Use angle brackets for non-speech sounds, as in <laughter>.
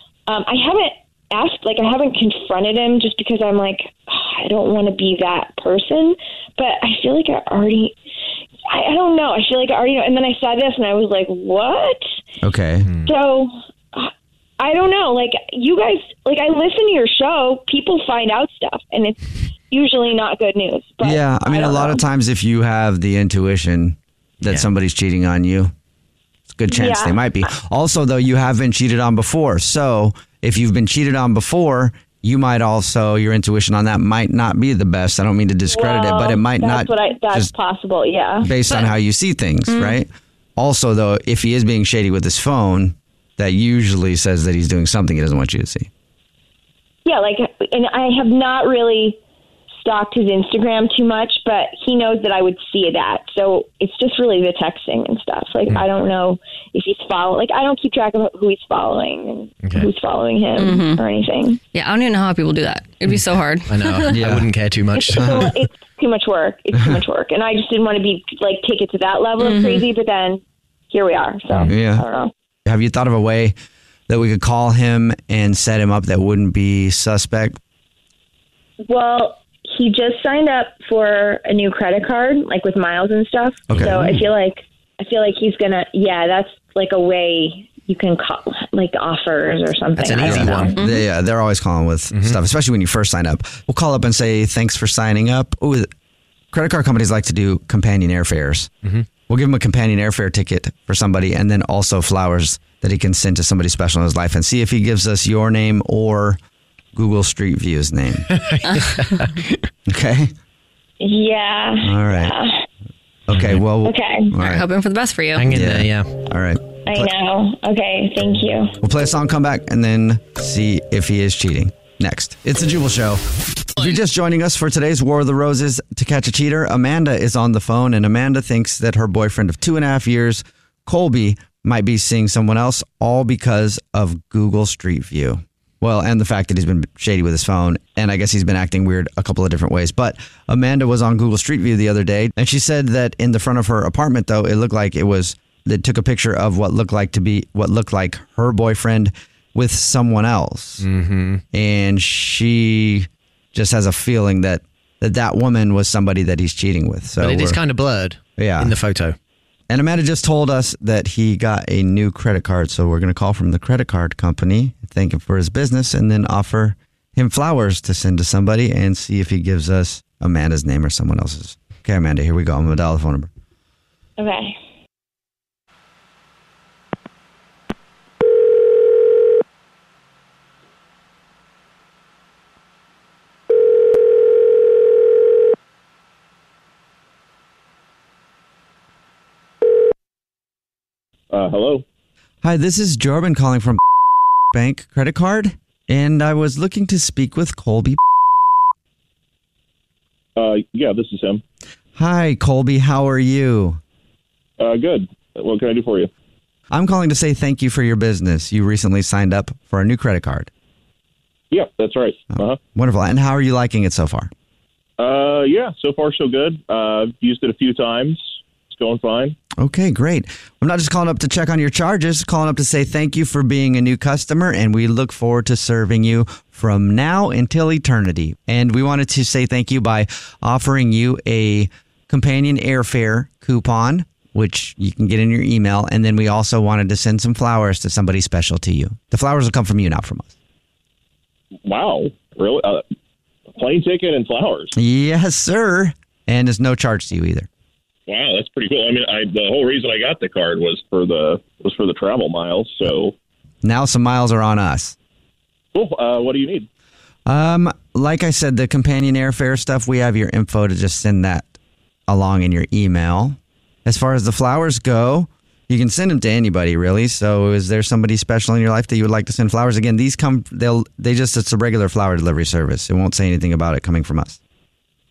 um, I haven't asked, like, I haven't confronted him just because I'm like, "Ugh, I don't want to be that person. But I feel like I already, I, I don't know. I feel like I already know. And then I saw this and I was like, what? Okay. So uh, I don't know. Like, you guys, like, I listen to your show, people find out stuff, and it's usually not good news. But yeah, I mean, a don't lot know. of times if you have the intuition that somebody's cheating on you, it's a good chance Yeah. they might be. Also, though, you have been cheated on before. So if you've been cheated on before, you might also, your intuition on that might not be the best. I don't mean to discredit it, but it Well, might that's not What I, that's Mm. just possible, yeah. based on But- how you see things, right? Also, though, if he is being shady with his phone, that usually says that he's doing something he doesn't want you to see. Yeah, like, and I have not really stalked his Instagram too much, but he knows that I would see that. So it's just really the texting and stuff. Like Mm. I don't know if he's follow. Like I don't keep track of who he's following and Okay. who's following him or anything. Yeah, I don't even know how people do that. It'd be so hard. I know. I wouldn't care too much. So it's too much work. It's too much work, and I just didn't want to be like take it to that level of crazy. But then here we are. So Mm. Yeah. I don't know. Have you thought of a way that we could call him and set him up that wouldn't be suspect? Well, he just signed up for a new credit card, like with miles and stuff. Okay. So I feel like I feel like he's gonna. Yeah, that's like a way you can call, like offers or something. That's an I don't easy know. one. Mm-hmm. They, uh, they're always calling with stuff, especially when you first sign up. We'll call up and say, thanks for signing up. Ooh, th- credit card companies like to do companion airfares. We'll give him a companion airfare ticket for somebody and then also flowers that he can send to somebody special in his life and see if he gives us your name or Google Street View's name. okay. Yeah. All right. Okay. Well, Okay. All right. Hoping for the best for you. Hang in Yeah. there, yeah. All right. I know. Okay. Thank you. We'll play a song, come back, and then see if he is cheating. Next, it's the Jubal Show. If you're just joining us for today's War of the Roses to catch a cheater, Amanda is on the phone, and Amanda thinks that her boyfriend of two and a half years, Colby, might be seeing someone else, all because of Google Street View. Well, and the fact that he's been shady with his phone, and I guess he's been acting weird a couple of different ways. But Amanda was on Google Street View the other day, and she said that in the front of her apartment, though, it looked like it was that took a picture of what looked like to be what looked like her boyfriend with someone else and she just has a feeling that that, that woman was somebody that he's cheating with. So But it is we're- kind of blurred Yeah. in the photo. and Amanda just told us that he got a new credit card, so we're going to call from the credit card company, thank him for his business, and then offer him flowers to send to somebody and see if he gives us Amanda's name or someone else's. Okay, Amanda, here we go. I'm going to dial the phone number. Okay. Uh, hello. Hi, this is Jordan calling from <laughs> Bank Credit Card, and I was looking to speak with Colby. Uh, yeah, this is him. Hi, Colby. How are you? Uh, good. What can I do for you? I'm calling to say thank you for your business. You recently signed up for a new credit card. Yeah, that's right. Uh-huh. Wonderful. And how are you liking it so far? Uh, yeah, so far so good. Uh, I've used it a few times. It's going fine. Okay, great. I'm not just calling up to check on your charges, calling up to say thank you for being a new customer, and we look forward to serving you from now until eternity. And we wanted to say thank you by offering you a companion airfare coupon, which you can get in your email. And then we also wanted to send some flowers to somebody special to you. The flowers will come from you, not from us. Wow, really? Uh, plane ticket and flowers. Yes, sir. And there's no charge to you either. Wow, that's pretty cool. I mean, I, the whole reason I got the card was for the was for the travel miles. So Now some miles are on us. cool. Uh, what do you need? Um, like I said, the companion airfare stuff, we have your info to just send that along in your email. As far as the flowers go, you can send them to anybody really. So is there somebody special in your life that you would like to send flowers? Again, these come they'll they just it's a regular flower delivery service. It won't say anything about it coming from us.